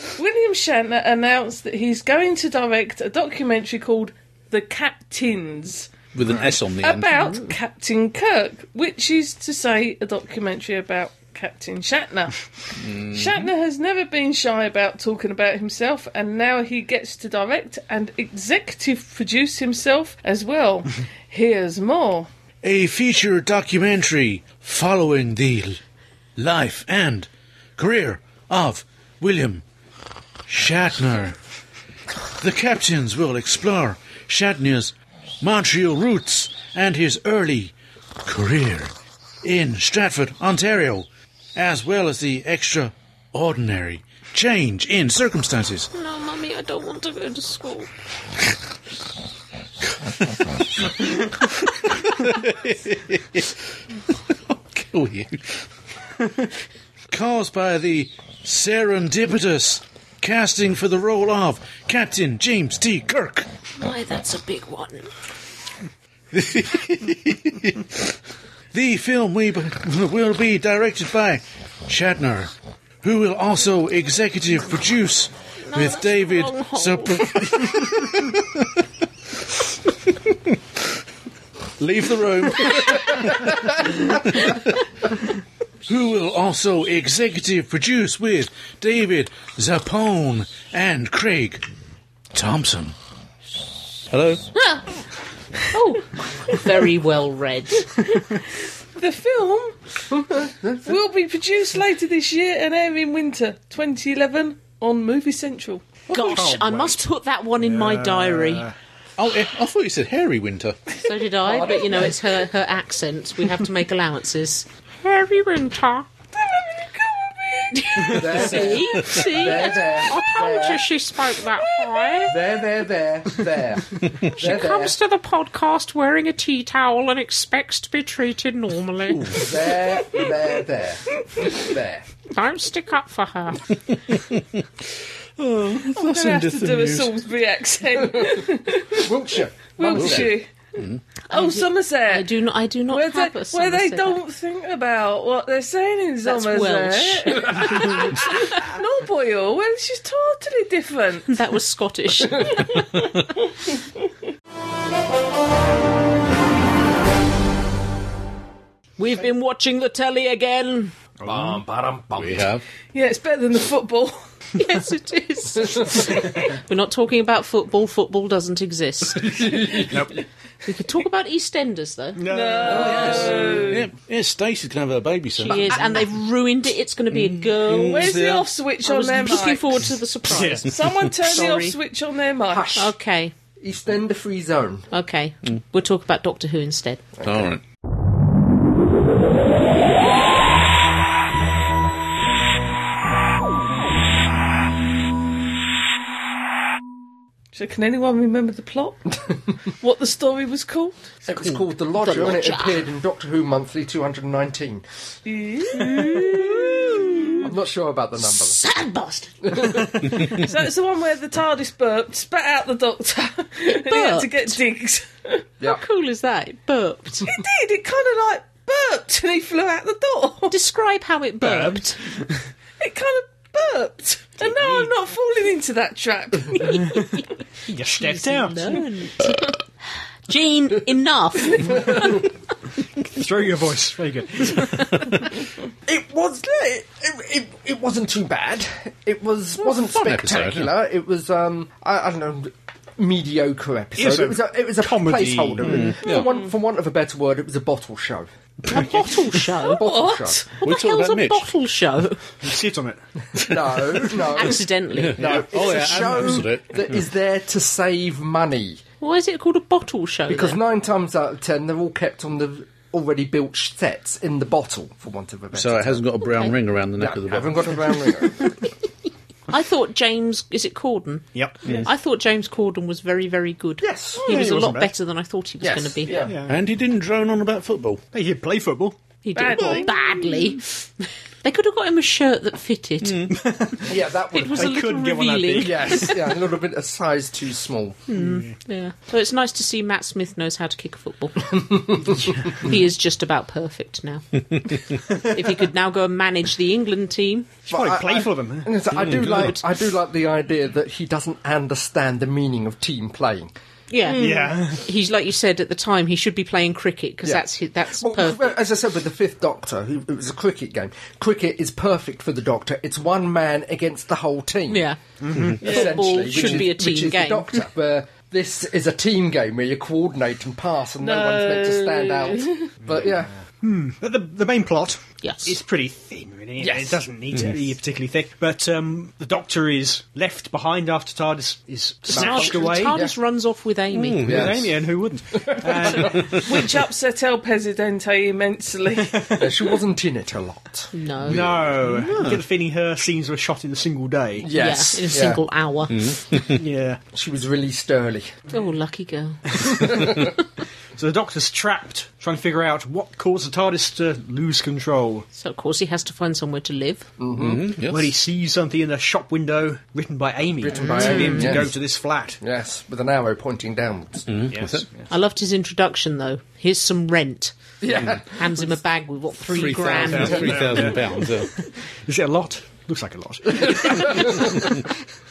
William Shatner announced that he's going to direct a documentary called The Captains With an S on the end. about Captain Kirk, which is to say a documentary about Captain Shatner. Shatner has never been shy about talking about himself, and now he gets to direct and executive produce himself as well. Here's more. a feature documentary following the l- life and career of William Shatner. The captains will explore Shatner's Montreal roots and his early career in Stratford, Ontario, as well as the extraordinary change in circumstances. No, mummy, I don't want to go to school. Oh. kill you. Caused by the serendipitous casting for the role of Captain James T. Kirk. Why, that's a big one. The film we b- will be directed by Shatner, who will also executive produce No, with that's David. the wrong hole. Sap- Leave the room. who will also executive produce with David Zapone and Craig Thompson. Hello. Oh, very well read. The film will be produced later this year and air in winter 2011 on Movie Central. Gosh, I must put that one in my diary. Oh, eh, I thought you said Harry Winter. So did I, but you know, it's her, her accent. We have to make allowances. Harry Winter. There, there, See? See? there, there, I told you she spoke that high. there, there, there, there. There, there, Comes to the podcast wearing a tea towel and expects to be treated normally. there, there, there, there. Don't stick up for her. I'm That's going to have to indifferent do a news. Salisbury accent. Wiltshire. Wiltshire. Oh, Somerset. I do not. I do not where have they, a where they Somerset. don't think about what they're saying in That's Welsh. Somerset. no, oh, Boyle. Welsh is totally different. That was Scottish. We've been watching the telly again. Bum, ba-dum, bum. We have. Yeah, it's better than the football. Yes, it is. We're not talking about football. Football doesn't exist. Nope. We could talk about EastEnders, though. No. Yeah, yeah Stacey's going to have a baby soon. She is, and they've ruined it. It's going to be a girl. Where's the Yeah. off switch I on was there, looking Mike? forward to the surprise. Someone turn the off Sorry. switch on there, Mike. Hush. Okay, East End the free zone. okay. We'll talk about Doctor Who instead. All right. So, can anyone remember the plot? what the story was called? It was called The Lodger, and it Lodger. appeared in Doctor Who Monthly 219. I'm not sure about the number. Sad bastard. So it's the one where the TARDIS burped, spat out the Doctor, and he had to get digs. Yeah. Cool is that? It burped. It did. It kind of like burped, and he flew out the door. Describe how it burped. It kind of burped. And now I'm not falling into that trap. You stepped out. Learn. Jean, enough. Throw your voice. Very good. It was it, it, it, it wasn't too bad. It was wasn't fun episode, spectacular. it was um I, I don't know mediocre episode. It's a it was a it was a comedy. placeholder. for, one, for want of a better word, it was a bottle show. A bottle show. Bottle what? show. We're What the talking hell's about a Mitch. bottle show? Sit on it. No, no. Accidentally. No, it's Oh, yeah, a Adam show hosted it. that is there to save money Why is it called a bottle show? because then? nine times out of ten they're all kept on the already built sets in the bottle for want of a better. So it hasn't got a brown ring around the no, neck of the haven't bottle. got a round ring. I thought James. Is it Corden? Yep. I thought James Corden was very, very good. Yes. He yeah, was he a lot wasn't bad. better than I thought he was Yes, going to be. yeah. And he didn't drone on about football. Hey, you play football. He did badly. Badly. badly. they could have got him a shirt that fitted. yeah, that would It was have a been- little couldn't get one that revealing. big. Yes, yeah, a little bit a size too small. Yeah. So it's nice to see Matt Smith knows how to kick a football. he is just about perfect now. if he could now go and manage the England team. You probably I- play I- for them. huh? And so I do like I do like the idea that he doesn't understand the meaning of team playing. Yeah. Mm. Yeah. He's like you said at the time, he should be playing cricket because Yeah. that's that's hi- that's Well, perfect. as I said with the fifth Doctor, he- it was a cricket game. Cricket is perfect for the Doctor. It's one man against the whole team. Yeah. Football essentially, which should is- be a which team is The game. doctor, where this is a team game where you coordinate and pass, and no, one's meant to stand out. But yeah, But the, the main plot Yes. is pretty thin, really. Yes. It doesn't need to be particularly thick. But um, the Doctor is left behind after TARDIS is snatched Tard- away. TARDIS runs off with Amy. With Yes. Amy, and who wouldn't? Which upset El Presidente immensely. yeah, she wasn't in it a lot. No. No, I get the feeling her scenes were shot in a single day. Yes, Yeah, in a yeah. single hour. yeah. She was released early. Oh, lucky girl. So the Doctor's trapped, trying to figure out what caused the TARDIS to lose control. So, of course, he has to find somewhere to live. Yes. When he sees something in a shop window written by Amy, Written by telling Amy, him to yes. go to this flat. Yes, with an arrow pointing downwards. Yes. I loved his introduction, though. Here's some rent. Yeah. Mm-hmm. Hands him a bag with, what, three, Three grand? thousand three thousand pounds. yeah. Is it a lot? Looks like a lot.